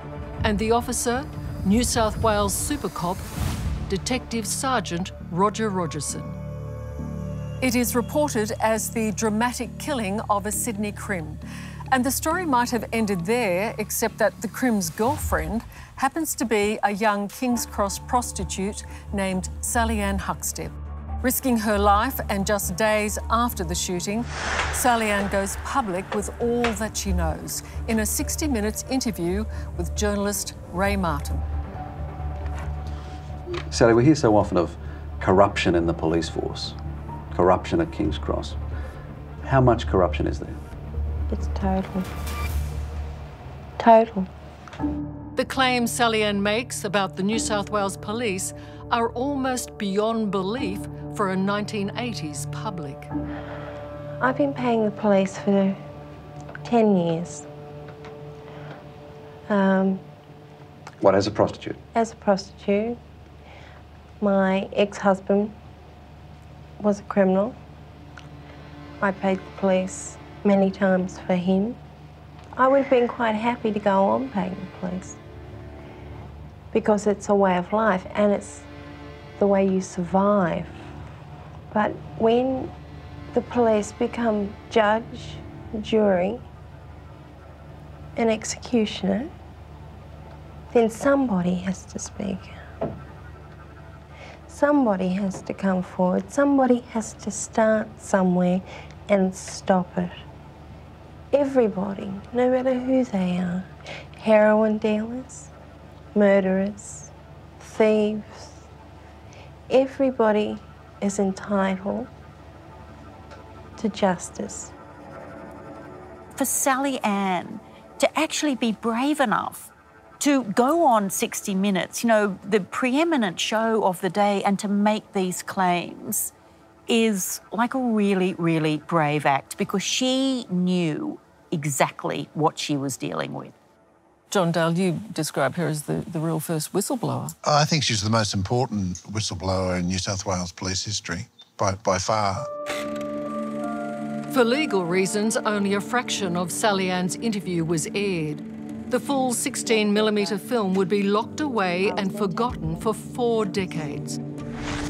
and the officer, New South Wales Super Cop, Detective Sergeant Roger Rogerson. It is reported as the dramatic killing of a Sydney crim, And the story might have ended there, except that the Crim's girlfriend happens to be a young King's Cross prostitute named Sallie-Anne Huckstepp. Risking her life and just days after the shooting, Sallie-Anne goes public with all that she knows in a 60 Minutes interview with journalist Ray Martin. Sally, we hear so often of corruption in the police force, corruption at King's Cross. How much corruption is there? It's total. Total. The claims Sallie-Anne makes about the New South Wales police are almost beyond belief for a 1980s public. I've been paying the police for 10 years. Um, What, as a prostitute? as a prostitute, my ex-husband was a criminal. I paid the police many times for him. I would have been quite happy to go on paying the police because it's a way of life and it's the way you survive. But when the police become judge, jury, and executioner, then somebody has to speak. Somebody has to come forward. Somebody has to start somewhere and stop it. Everybody, no matter who they are. Heroin dealers, murderers, thieves. Everybody is entitled to justice. For Sallie-Anne to actually be brave enough to go on 60 Minutes, you know, the preeminent show of the day, and to make these claims is like a really, really brave act because she knew exactly what she was dealing with. John Dale, you describe her as the, the real first whistleblower. I think she's the most important whistleblower in New South Wales police history, by, by far. For legal reasons, only a fraction of Sallie-Anne's interview was aired. The full 16mm film would be locked away and forgotten for four decades.